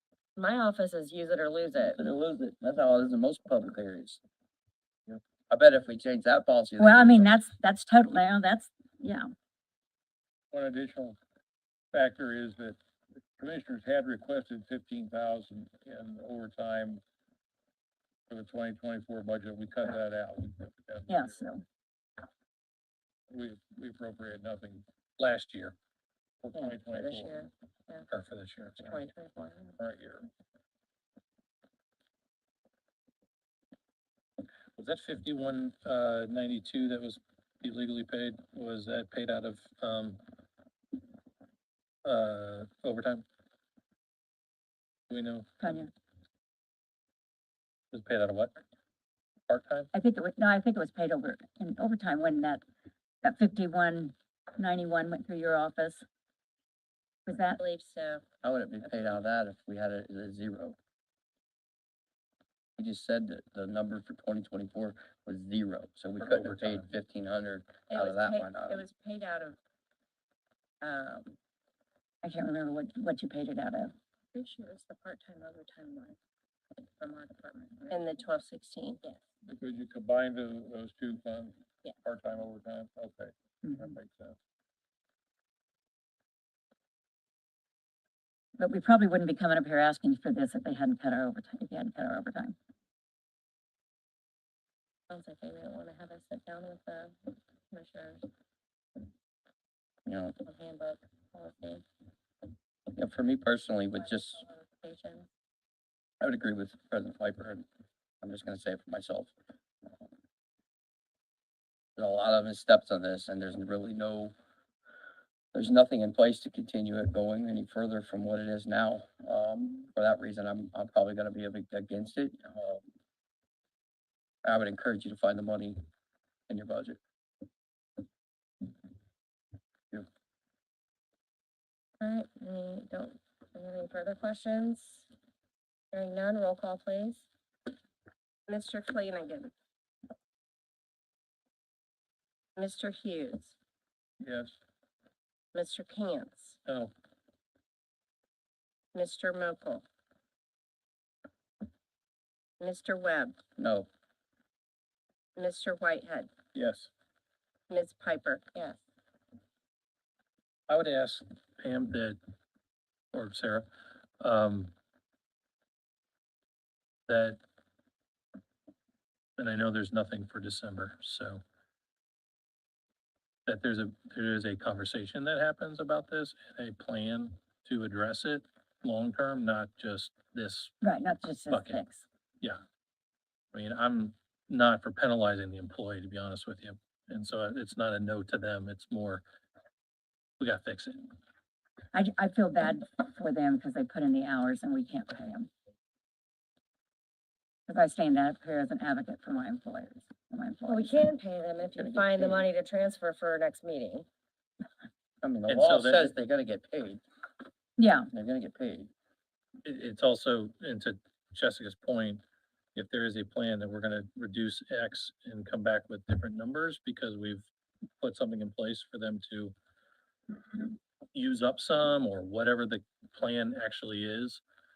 my office is use it or lose it. They lose it. That's how it is in most public areas. You know, I bet if we change that policy. Well, I mean, that's, that's totally, that's, yeah, One additional factor is that the commissioners had requested fifteen thousand in overtime for the twenty twenty-four budget, we cut that out. We cut that out. yeah, so, We, we appropriated nothing last year for twenty twenty-four. year, yeah. Or for this year, sorry, twenty twenty-four. current year. Was that fifty-one, uh, ninety-two that was illegally paid, was that paid out of, um, uh, overtime? Do we know, Tanya, was it paid out of what? Part-time? I think it was, no, I think it was paid over in overtime when that, that fifty-one ninety-one went through your office. Was that? believe so. How would it be paid out of that if we had it at a zero? You just said that the number for twenty twenty-four was zero, so we For couldn't have paid overtime. fifteen hundred It out was of that paid, line it item. was paid out of, um, I can't remember what, what you paid it out of. pretty sure it was the part-time overtime line from our department. In the twelve sixteen? Yes. Because you combined tho- those two funds, Yeah. part-time overtime, okay, that Mhm. makes sense. But we probably wouldn't be coming up here asking for this if they hadn't cut our overtime, if you hadn't cut our overtime. Sounds like they didn't wanna have us sit down with the commissioners You know, on handbook policy. Yeah, for me personally, with just, clarification. I would agree with President Piper, and I'm just gonna say it for myself. There's a lot of his steps on this, and there's really no, there's nothing in place to continue it going any further from what it is now. Um, for that reason, I'm, I'm probably gonna be a bit against it. Um, I would encourage you to find the money in your budget. All right, we don't, do we have any further questions? Hearing none, roll call please. Mr. Flanagan. Mr. Hughes. Yes, Mr. Cantz. No. Mr. Mokel. Mr. Webb, No, Mr. Whitehead, Yes. Ms. Piper. Yes. I would ask Pam that, or Sarah, um, that, and I know there's nothing for December, so that there's a, there is a conversation that happens about this and a plan to address it long-term, not just this. Right, not just this Bucket. fix. I mean, I'm not for penalizing the employee, to be honest with you. And so it's not a no to them, it's more, we gotta fix it. I, I feel bad for them because they put in the hours and we can't pay them. Because I stand up here as an advocate for my employers, for my Well, we employees. can pay them if you Gotta get find the paid. money to transfer for our next meeting. I mean, the And so law that- says they gotta get paid, Yeah, they're gonna get paid. it, it's also, and to Jessica's point, if there is a plan that we're gonna reduce X and come back with different numbers because we've put something in place for them to use up some or whatever the plan actually is.